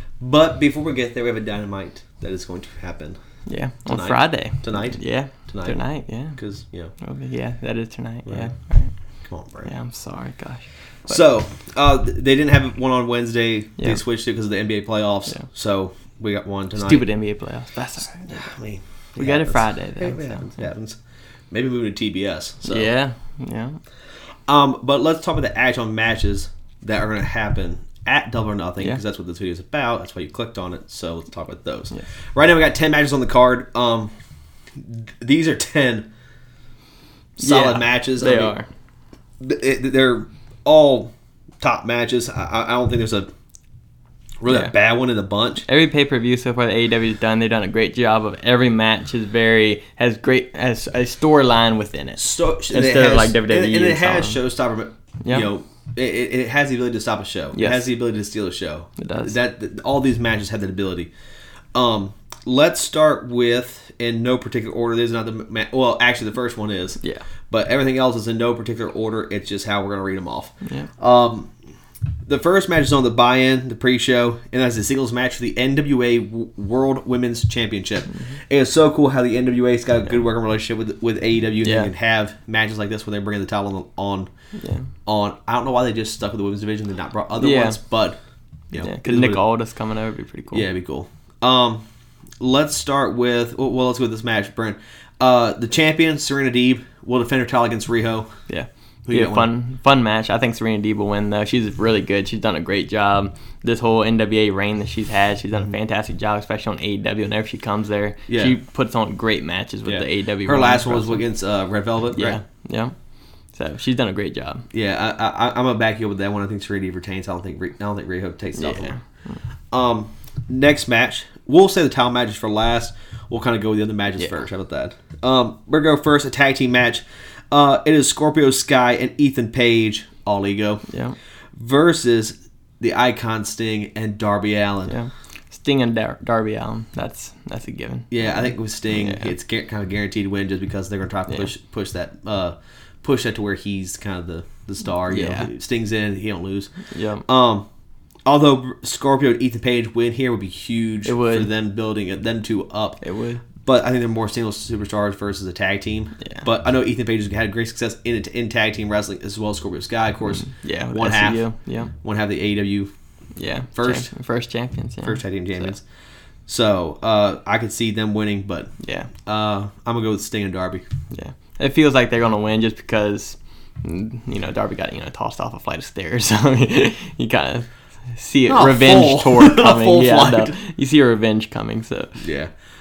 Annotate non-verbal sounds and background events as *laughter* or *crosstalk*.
But before we get there, we have a dynamite that is going to happen Yeah, Tonight. on Friday. tonight. Yeah, Tonight. Tonight, yeah. Because, you know, Well, yeah, that is tonight. Yeah, Right. All right. come on, bro. yeah. I'm sorry, gosh. But- So uh, th- they didn't have one on Wednesday. They Yeah. switched it because of the NBA playoffs. Yeah. So we got one tonight. stupid NBA playoffs. That's all right. *sighs* I mean, We got it happens. Friday, though, It so. happens. It happens. Maybe moving to TBS. So. Yeah, yeah. Um, but let's talk about the actual matches that are going to happen at Double or Nothing Yeah. because that's what this video is about. That's why you clicked on it. So let's talk about those. Yeah. Right now we got ten matches on the card. Um, th- these are ten solid Yeah, matches. They I mean, are. th- it- they're all top matches. I- I, I don't think there's a really Yeah. a bad one in the bunch. Every pay per view so far that AEW's done, they've done a great job of every match is very has great has a storyline within it. So Instead of, like, WWE and, and it and has showstopper. um, Yeah. You know, it, it it has the ability to stop a show. Yes. It has the ability to steal a show. It does. That, that all these matches have that ability. Um, let's start with in no particular order. There's not the ma- well, actually, the first one is. Yeah. But everything else is in no particular order. It's just how we're gonna read them off. Yeah. Um, the first match is on the buy-in, the pre-show, and that's the singles match for the NWA W- World Women's Championship. Mm-hmm. It is so cool how the NWA's got a good working relationship with with AEW. and Yeah. They can have matches like this where they bring the title on Yeah. on. I don't know why they just stuck with the women's division. They not brought other Yeah. ones, but you know, Yeah, it because is Nick what it- Aldis coming over would be pretty cool. yeah, it'd be cool. Um, let's start with well, well, let's go with this match, Brent. Uh, the champion Serena Deeb will defend her title against Riho. Yeah. you Yeah, got fun fun match. I think Serena Deeb will win though. She's really good. She's done a great job. This whole NWA reign that she's had, she's done a fantastic job, especially on AEW. Whenever she comes there, Mm-hmm. Yeah. she puts on great matches with Yeah. the AEW. Her women's last one was wrestling. against uh, Red Velvet. yeah, right? yeah. So she's done a great job. Yeah, I, I, I'm gonna back you up with that one. I think Serena retains. I don't think Re- I don't think Riho takes it off Yeah. him. Um, next match, we'll say the title matches for last. We'll kind of go with the other matches Yeah. first. How about that? Um, we're gonna go first a tag team match. Uh, it is Scorpio Sky and Ethan Page, all ego, Yeah, versus the Icon Sting and Darby Allen. Yeah, yeah. Sting and Dar- Darby Allen. That's that's a given. I think with Sting, Yeah. it's gu- kind of guaranteed win just because they're gonna try to Yeah. push push that uh, push that to where he's kind of the the star. You Yeah. know, Sting's in, he don't lose. Yeah, Um, although Scorpio and Ethan Page win here would be huge It would. for them building them two up. it would. But I think they're more single superstars versus a tag team. Yeah. But I know Ethan Page has had great success in in tag team wrestling as well as Scorpio Sky, of course. Yeah, with one half, SCU. Yeah, one half the AEW yeah. First- Champ- first champions. Yeah. first tag team champions. So uh, I could see them winning, but Yeah, uh, I'm gonna go with Sting and Darby. yeah. It feels like they're gonna win just because mm, you know Darby got you know tossed off a flight of stairs. *laughs* So you kind of see it Not a revenge full- *laughs* tour not a coming. full yeah, flight. no, you see a revenge coming. So Yeah.